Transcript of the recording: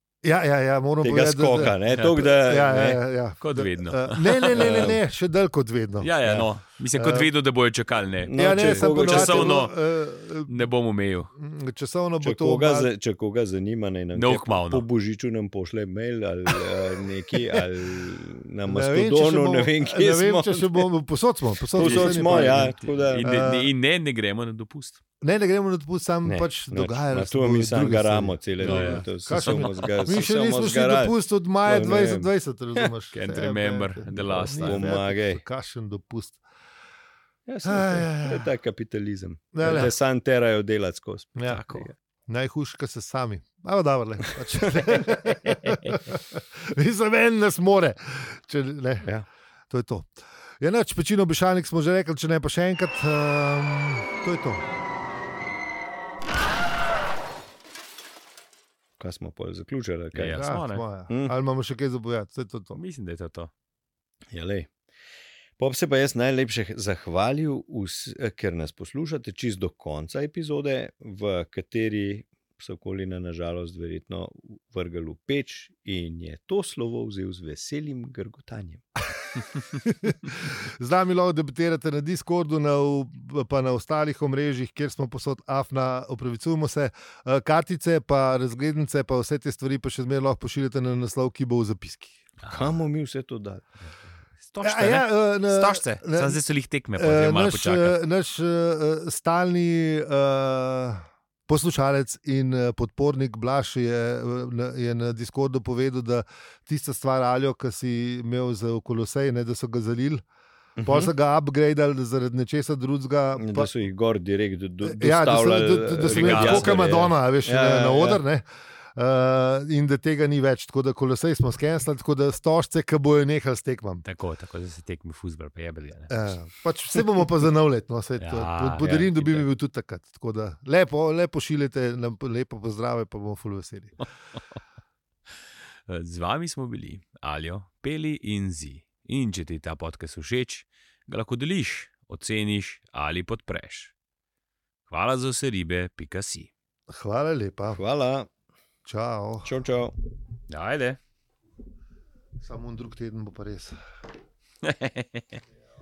Ja, ja, ja moram tega povedati. da- da- skoka. Ne, tok, da, Ja, ja, ne. ja, ja. Kot vedno. Eh, Ne, ne, ne, ne, ne še dalj kot vedno. Ja, ja, no. Mislim, kot Eh, vedo, da bojo čakali, ne, No, ja, ne, če sem koga- ponovadi- časovno. eh, eh, ne bom umejil. Mm, Časovno bo Če to. No, koga, malo- za, če koga zanima, naj nam Ne je ukmavno. Po Božiču nam pošle mail ali eh, neki, ali na Ne vem, če še Mastodonu, bomo- ne vem, ne kje vem, smo. če še bomo, posod smo, posod Povsod naslednji smo, pa- ja, tako da. In, Eh, ne, in ne, ne gremo na dopust. Ne, ne gremo na dopust, sam Ne, pač noč. dogaja. Na to mi samo garamo, cele Ja, ja. dneve. to se No, Kakšen- samo zga- se Mi še samo nismo šli zgarali. dopust od maja To ne 2020, razumeš? Can't Sebe, remember the last ni time. več, Pomagaj. Kakšen dopust. Ja, saj to je- Aj, to je ta kapitalizem. Ne, ne. Da sam terajo delati skozi. Ja. Tako. Najhujška se sami. Ampak dobro, le. Pač. Mislim, en nas more. Če, ne. Ja. To je to. Ja, noč, pečino obišalnik smo že rekli, če ne pa še enkrat. Um, to je to. Kaj smo pol zaključili? ali Kaj? Ja, Ja. smo, ne. smo, ja. Mm. Ali imamo še kaj zapovedati? To je to. to. Mislim, da je to. to. Jelej. Pop Ja, se pa jaz najlepše zahvalil, vs, ker nas poslušate čist do konca epizode, v kateri so okolina nažalost verjetno vrgli v peč in je to slovo vzel z veselim grgotanjem. Z nami lahko debatirate na Discordu, na, v- pa na ostalih omrežjih, kjer smo posod afna, opravičujemo se. Eh, Kartice, pa razglednice, pa vse te stvari pa še zmeraj lahko pošiljate na naslov, ki bo v zapiski. Kam bomo mi vse to dali? Stožce, Ja, ja, ja, eh, na- Stožce. na- Sam zdaj so jih tekme, pa Eh, že malo naš, počakaj. eh, naš eh, eh, stalni uh, poslušalec in eh, podpornik Blaž je, eh, na- je na Discordu povedal, da tista stvar Aljo, ki si imel za okolosej, ne, da so ga zalili, uh -huh. pa so ga upgradili zaradi nečesa drugega. Mhm. Pa, Da so jih gor direkt do, do, ja, da so, da, dostavljali, da, da so eh, imeli tako, radiatorje. kot ima doma, veš, ja, Ja, na, ja, na ja. oder. Ne? Uh, in da tega ni več, tako da kolosej smo skenirali, tako da stožce, ki bojo nehali s tekmam. Tako, tako da se tekmi fuzbol, pa je bil. Ja, pač vse bomo pa zanavljali, no, vse to. Ja, Pod- Podarim, ja, da bi itak. mi bil tudi takrat. Tako da lepo, lepo pošiljate, nam lepo pozdrave, pa bomo ful veseli. Eh, Z vami smo bili Aljo, Peli in Zi. In če ti je ta podcast všeč, ga lahko deliš, oceniš ali podpreš. Hvala za vse ribe, pika si. Hvala lepa. Hvala, Čau. čau, čau. Ajde. Samo en drug teden bo pa res.